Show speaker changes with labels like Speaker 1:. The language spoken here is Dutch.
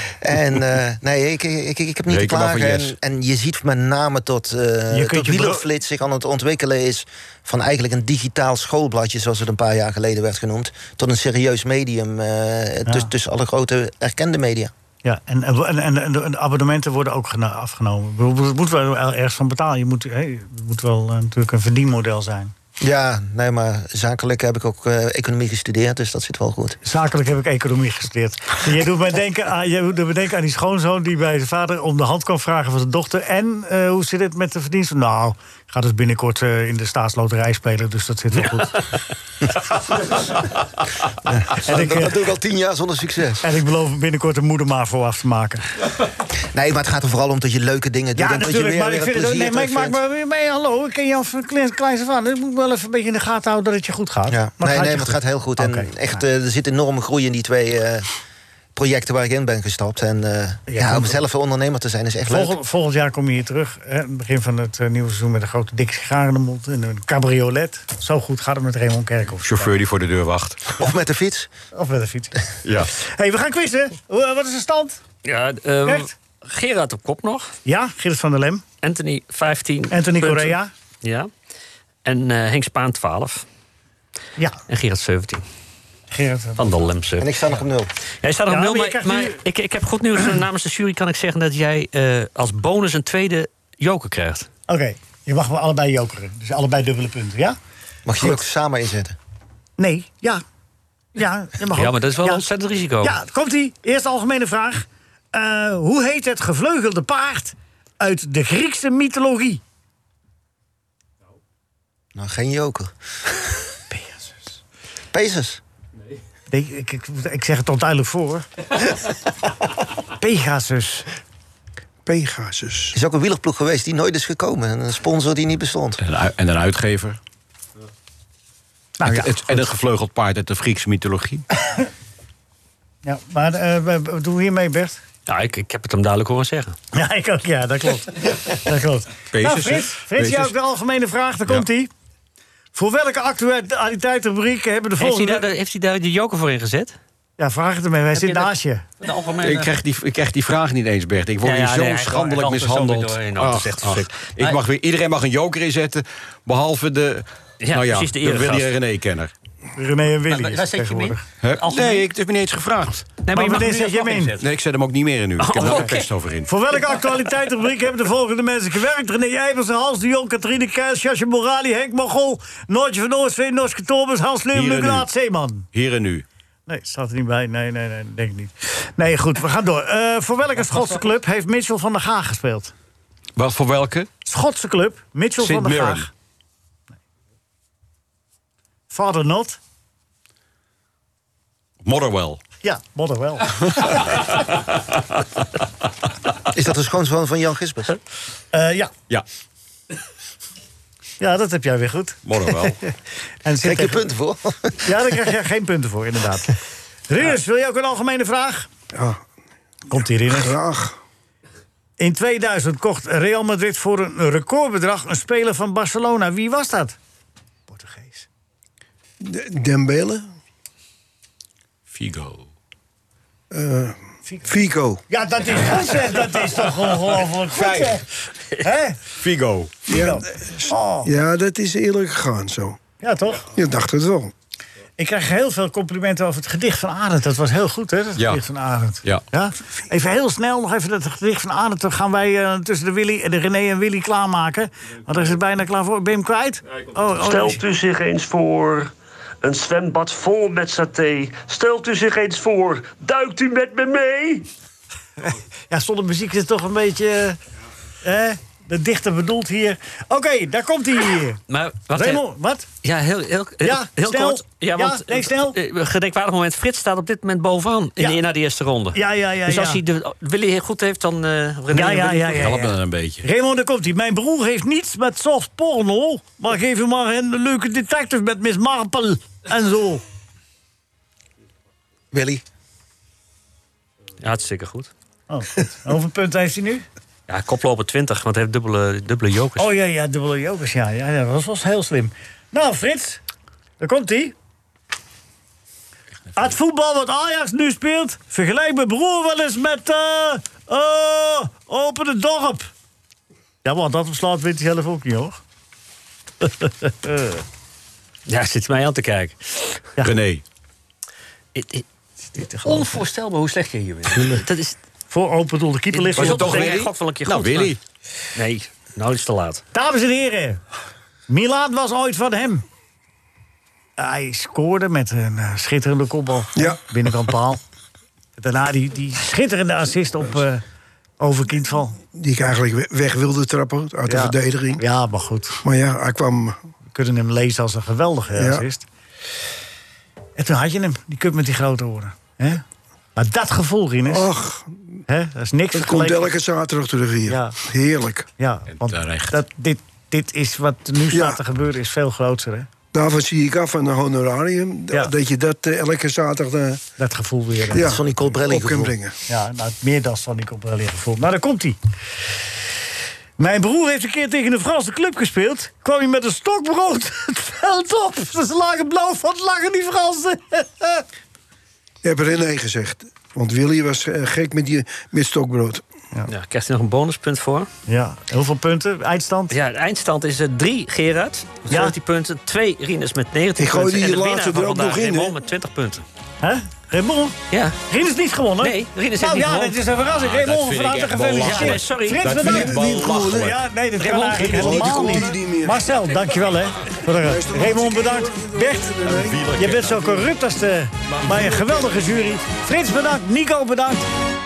Speaker 1: En eh, nee, ik, ik, ik, ik heb niet te
Speaker 2: Reken maar
Speaker 1: klagen.
Speaker 2: van
Speaker 1: En,
Speaker 2: yes.
Speaker 1: en je ziet met name tot, eh
Speaker 2: kunt
Speaker 1: tot
Speaker 2: je bro-
Speaker 1: wielerflits zich aan het ontwikkelen is... van eigenlijk een digitaal schoolbladje, zoals het een paar jaar geleden werd genoemd... tot een serieus medium eh, tuss- tussen alle grote erkende media.
Speaker 2: Ja, en, eh, en, en, en de abonnementen worden ook gena- afgenomen. Ik bedoel, Het moet wel ergens van betalen. Je moet, hè, het moet wel eh, natuurlijk een verdienmodel zijn.
Speaker 1: Ja, nee, maar zakelijk heb ik ook eh, economie gestudeerd, dus dat zit wel goed.
Speaker 2: Zakelijk heb ik economie gestudeerd. Jij doet mij denken aan, jij doet me denken aan die schoonzoon die bij zijn vader om de hand kwam vragen van zijn dochter. En eh, hoe zit het met de verdiensten? Nou, ik ga dus binnenkort eh, in de staatsloterij spelen, dus dat zit wel goed. En ik, eh,
Speaker 1: Ah, dat doe ik al tien jaar zonder succes.
Speaker 2: En ik beloof binnenkort een moeder maar voor af te maken.
Speaker 1: Nee, maar het gaat er vooral om dat je leuke dingen doet.
Speaker 2: Ja,
Speaker 1: en dat je
Speaker 2: natuurlijk,
Speaker 1: weer,
Speaker 2: maar
Speaker 1: weer
Speaker 2: ik vind het ook.
Speaker 1: plezier
Speaker 2: Nee, maar ik maak
Speaker 1: terugvindt.
Speaker 2: maar weer mee. Hallo, ik ken jou van klein, kleins af aan. Dus ik moet wel even een beetje in de gaten houden dat het je goed gaat.
Speaker 1: Ja. nee,
Speaker 2: Maar het
Speaker 1: nee,
Speaker 2: je
Speaker 1: maar het gaat heel goed.
Speaker 2: Oké.
Speaker 1: En echt, eh, er zit enorme groei in die twee eh, projecten waar ik in ben gestapt. En eh, ja, om zelf een ondernemer te zijn is echt leuk.
Speaker 2: Volgend, volgend jaar kom je hier terug. Hè, het begin van het eh, nieuwe seizoen met een grote dikke sigaar in de mond. En een cabriolet. Zo goed gaat het met Raymond Kerkhoff.
Speaker 3: Chauffeur die voor de deur wacht.
Speaker 1: Of met de fiets.
Speaker 2: Of met een fiets.
Speaker 3: Ja.
Speaker 2: hey, we gaan quizzen. Hoe- eh, Wat is de stand?
Speaker 4: Ja, eh,
Speaker 2: Echt?
Speaker 4: Gerard op kop nog.
Speaker 2: Ja, Gerrit van der Lem.
Speaker 4: Anthony 15.
Speaker 2: Anthony
Speaker 4: punten.
Speaker 2: Correa.
Speaker 4: Ja. En eh, Henk Spaan 12.
Speaker 2: Ja.
Speaker 4: En Gerard 17.
Speaker 2: Gerard
Speaker 4: van der Lem 17.
Speaker 1: En ik sta nog op nul.
Speaker 4: Jij staat nog
Speaker 2: Ja,
Speaker 4: nul,
Speaker 2: maar
Speaker 4: maar,
Speaker 2: je krijgt
Speaker 4: maar
Speaker 2: nu-
Speaker 4: ik, ik heb goed nieuws. Namens de jury kan ik zeggen dat jij eh, als bonus een tweede joker krijgt.
Speaker 2: Oké, je mag wel allebei jokeren. Dus allebei dubbele punten, ja?
Speaker 1: Mag je die ook samen inzetten?
Speaker 2: Nee, ja. Ja, dat mag
Speaker 4: ja,
Speaker 2: ook.
Speaker 4: maar dat is wel
Speaker 2: Ja.
Speaker 4: een ontzettend risico.
Speaker 2: Ja, komt ie. Eerste algemene vraag. Eh, hoe heet het gevleugelde paard uit de Griekse mythologie?
Speaker 1: Nou, geen joker. Pezus.
Speaker 2: Nee, ik, ik, ik zeg het onduidelijk voor. Pegasus.
Speaker 5: Pegasus.
Speaker 1: is ook een wielerploeg geweest die nooit is gekomen. Een sponsor die niet bestond.
Speaker 3: En, een u- en een uitgever.
Speaker 2: Nou, ja,
Speaker 3: Het- en een gevleugeld paard uit de Griekse mythologie.
Speaker 2: ja, maar eh, we- we doen we hiermee, Bert?
Speaker 4: Ja, ik, ik heb het hem duidelijk horen zeggen.
Speaker 2: Ja, ik ook. Ja, dat klopt. dat klopt.
Speaker 3: Pegasus,
Speaker 2: nou, Frits,
Speaker 3: hè?
Speaker 2: Frits jou
Speaker 3: Pegasus.
Speaker 2: ook de algemene vraag. Daar komt ie. Voor welke actualiteitenrubrieken hebben de
Speaker 4: Heeft hij,
Speaker 2: volgende...
Speaker 4: daar, heeft hij daar de joker voor ingezet?
Speaker 2: Ja, vraag het ermee. Wij
Speaker 4: je
Speaker 2: zitten
Speaker 4: dat-
Speaker 2: naast je.
Speaker 4: De algemene...
Speaker 3: Ik krijg, die, ik krijg die vraag niet eens, Bert. Ik word
Speaker 4: eh, Ja, ja,
Speaker 3: hier zo
Speaker 4: nee, hij
Speaker 3: schandelijk
Speaker 4: loopt er zo
Speaker 3: mishandeld.
Speaker 4: weer doorheen. Oh, het is
Speaker 3: Ach,
Speaker 4: echt
Speaker 3: ach.
Speaker 4: verschrikkelijk.
Speaker 3: ik
Speaker 4: Maar-
Speaker 3: mag weer, iedereen mag een joker inzetten, behalve de...
Speaker 4: Ja,
Speaker 3: nou ja,
Speaker 4: precies, de
Speaker 3: de
Speaker 4: eregast.
Speaker 3: Willy René-kenner.
Speaker 2: René en Willy.
Speaker 4: Waar-
Speaker 2: is
Speaker 4: waar Nou, zet je hem
Speaker 2: tegenwoordig.
Speaker 3: Hè? Nee, ik het heb me niet eens gevraagd.
Speaker 4: Nee,
Speaker 2: Maar
Speaker 4: je mag
Speaker 2: wanneer
Speaker 4: hem nu
Speaker 2: zet je hem
Speaker 4: alsnog
Speaker 2: in?
Speaker 4: inzetten.
Speaker 3: Nee, ik zet hem ook niet meer in nu. Ik heb er
Speaker 4: Oh,
Speaker 3: ook
Speaker 4: oké.
Speaker 3: best over in.
Speaker 2: Voor welke actualiteitenrubriek hebben de volgende mensen gewerkt? René Eijbers, Hans de Jong, Katrine Kruijs, Jasje Morali, Henk Mogol, Noortje van Oostveen, Norske Thomas, Hans Leeuwen,
Speaker 3: Hier en
Speaker 2: Luc
Speaker 3: nu.
Speaker 2: Laat, Zeeman.
Speaker 3: Hier en nu.
Speaker 2: Nee, staat er niet bij. Nee, nee, nee, denk ik niet. Nee, goed, we gaan door. Eh, voor welke Schotse club heeft Mitchell van der Gaag gespeeld?
Speaker 3: Wat voor welke?
Speaker 2: Schotse club, Mitchell
Speaker 3: Sint
Speaker 2: van der
Speaker 3: Mirren.
Speaker 2: Gaag. Father Not.
Speaker 3: Motherwell.
Speaker 2: Ja, modder wel.
Speaker 1: Is dat de schoonzoon van Jan Gispers?
Speaker 2: Eh, ja.
Speaker 3: Ja,
Speaker 2: ja, dat heb jij weer goed.
Speaker 3: Motherwell.
Speaker 2: En zit
Speaker 1: Krijg je
Speaker 2: tegen-
Speaker 1: punten voor?
Speaker 2: Ja, daar krijg je geen punten voor, inderdaad. Rinus, wil je ook een algemene vraag?
Speaker 5: Ja,
Speaker 2: Komt hier Rinus.
Speaker 5: graag.
Speaker 2: In 2000 kocht Real Madrid voor een recordbedrag een speler van Barcelona. Wie was dat? Portugees.
Speaker 5: De- Dembele. Eh,
Speaker 3: Figo.
Speaker 5: Fico.
Speaker 2: Ja, dat is goed zeg. Dat is toch ongelooflijk goed zeg. Hè?
Speaker 3: Figo.
Speaker 5: Ja,
Speaker 2: Oh.
Speaker 5: ja, dat is eerlijk gegaan zo.
Speaker 2: Ja, toch?
Speaker 5: Je dacht het wel.
Speaker 2: Ik krijg heel veel complimenten over het gedicht van Arend. Dat was heel goed, hè? Het
Speaker 3: Ja.
Speaker 2: gedicht van Arend.
Speaker 3: Ja.
Speaker 2: Ja? Even heel snel nog even dat gedicht van Arend. Dan gaan wij eh, tussen de, Willy, de René en Willy klaarmaken. Want er is het bijna klaar voor. Ben je hem kwijt? Oh, oh,
Speaker 6: Stelt u zich eens voor een zwembad vol met saté. Stelt u zich eens voor, duikt u met me mee?
Speaker 2: Ja, zonder muziek is het toch een beetje... eh, hè? de dichter bedoelt hier. Oké, daar komt hij hier.
Speaker 4: Maar wacht even.
Speaker 2: Raymond, wat?
Speaker 4: Ja, heel, heel, heel,
Speaker 2: Ja,
Speaker 4: heel
Speaker 2: snel.
Speaker 4: kort.
Speaker 2: Ja, nee, snel.
Speaker 4: eh, Gedenkwaardig moment. Frits staat op dit moment bovenaan in,
Speaker 2: Ja.
Speaker 4: de- na de eerste ronde.
Speaker 2: Ja, ja, ja.
Speaker 4: dus als
Speaker 2: ja.
Speaker 4: hij de Willy heel goed heeft, dan... eh René
Speaker 2: Ja, ja, ja, ja,
Speaker 3: Help
Speaker 2: ja.
Speaker 3: me dan een beetje.
Speaker 2: Raymond, daar komt hij. Mijn broer heeft niets met soft porno, maar geef hem maar een leuke detective met Miss Marple en zo.
Speaker 1: Willy.
Speaker 4: Hartstikke goed.
Speaker 2: Oh, goed. hoeveel punten heeft hij nu?
Speaker 4: Ja, koploper 20, want hij heeft dubbele, dubbele jokers.
Speaker 2: Oh ja, ja, dubbele jokers, ja, ja, ja, dat was heel slim. Nou, Frits, daar komt hij. Het voetbal wat Ajax nu speelt, vergelijk mijn broer wel eens met eh eh, Open het Dorp. Ja, want dat verslaat weet hij zelf ook niet, hoor.
Speaker 4: Ja, zit hij mij aan te kijken.
Speaker 3: René.
Speaker 4: Het- het- Onvoorstelbaar hoe slecht je hier bent. Dat is...
Speaker 2: Voor Open doel, de keeper ligt
Speaker 4: Was
Speaker 2: weer
Speaker 4: het
Speaker 2: op de
Speaker 4: toch
Speaker 2: grond.
Speaker 4: Willy? Gok wel een keer
Speaker 3: Nou,
Speaker 4: goed, maar-
Speaker 3: Willy.
Speaker 4: Nee, nou is het te laat.
Speaker 2: Dames en heren, Milaan was ooit van hem. Hij scoorde met een eh, schitterende kopbal.
Speaker 5: Ja.
Speaker 2: Binnenkant paal. Daarna die, die schitterende assist op eh Overkindval.
Speaker 5: Die ik eigenlijk we- weg wilde trappen uit de
Speaker 2: Ja.
Speaker 5: verdediging.
Speaker 2: Ja, maar goed.
Speaker 5: Maar ja, hij kwam.
Speaker 2: We kunnen hem lezen als een geweldige
Speaker 5: Ja.
Speaker 2: assist. En toen had je hem, die cup met die grote oren. hè? Maar dat gevoel, Rinus,
Speaker 5: Ach,
Speaker 2: hè, dat is niks
Speaker 5: dat komt
Speaker 2: vergeleken.
Speaker 5: elke zaterdag terug hier.
Speaker 2: Ja.
Speaker 5: Heerlijk.
Speaker 2: Ja,
Speaker 3: En
Speaker 2: want
Speaker 3: terecht.
Speaker 2: dat, dit, dit is wat nu staat
Speaker 5: Ja.
Speaker 2: te gebeuren, is veel groter. Hè?
Speaker 5: Daarvan zie ik af van een honorarium. d-
Speaker 2: Ja.
Speaker 5: Dat je dat eh, elke zaterdag eh,
Speaker 2: Dat gevoel weer. hè.
Speaker 5: ja,
Speaker 1: is van die Colbrelli
Speaker 5: op kunt
Speaker 1: gevoel.
Speaker 5: brengen.
Speaker 2: Ja, nou, meer dan zal ik op wel liggen gevoeld. Maar Nou, daar komt hij. Mijn broer heeft een keer tegen een Franse club gespeeld. Kwam hij met een stokbrood het veld op. Ze lagen blauw van het lachen, die Fransen.
Speaker 5: Je hebt René gezegd. Want Willy was eh, gek met, die, met stokbrood.
Speaker 4: Ja, krijgt hij nog een bonuspunt voor?
Speaker 2: Ja, hoeveel punten? Eindstand?
Speaker 4: Ja, de eindstand is 3 Gerard. Met
Speaker 2: Ja.
Speaker 4: 17 punten. 2 Rinus met 19
Speaker 5: Ik gooi
Speaker 4: punten.
Speaker 5: die
Speaker 4: en de
Speaker 5: laatste
Speaker 4: winnaar van
Speaker 5: er ook
Speaker 4: vandaag,
Speaker 5: nog in, hè?
Speaker 4: Raymond, met 20 punten.
Speaker 2: Hè? Raymond?
Speaker 4: Ja.
Speaker 2: Rien is niet gewonnen.
Speaker 4: Nee, Rien is
Speaker 2: nou,
Speaker 4: niet
Speaker 2: ja,
Speaker 4: gewonnen.
Speaker 2: dat is een verrassing.
Speaker 3: dat
Speaker 2: Raymond,
Speaker 3: vind
Speaker 2: van
Speaker 3: ik
Speaker 2: harte
Speaker 3: echt belachelijk.
Speaker 2: gefeliciteerd.
Speaker 4: Ja, nee, sorry.
Speaker 2: Frits,
Speaker 3: Dat vind
Speaker 2: bedankt.
Speaker 3: ik belachelijk.
Speaker 2: Ja, nee, dat kan
Speaker 4: Raymond
Speaker 2: eigenlijk
Speaker 4: Giekel.
Speaker 2: helemaal
Speaker 5: Die
Speaker 2: niet.
Speaker 5: komt hier niet meer.
Speaker 2: Marcel, dankjewel hè. Voor de rest. Raymond, bedankt. Bert, je bent zo corrupt als de... Maar een geweldige jury. Frits, bedankt. Nico, bedankt.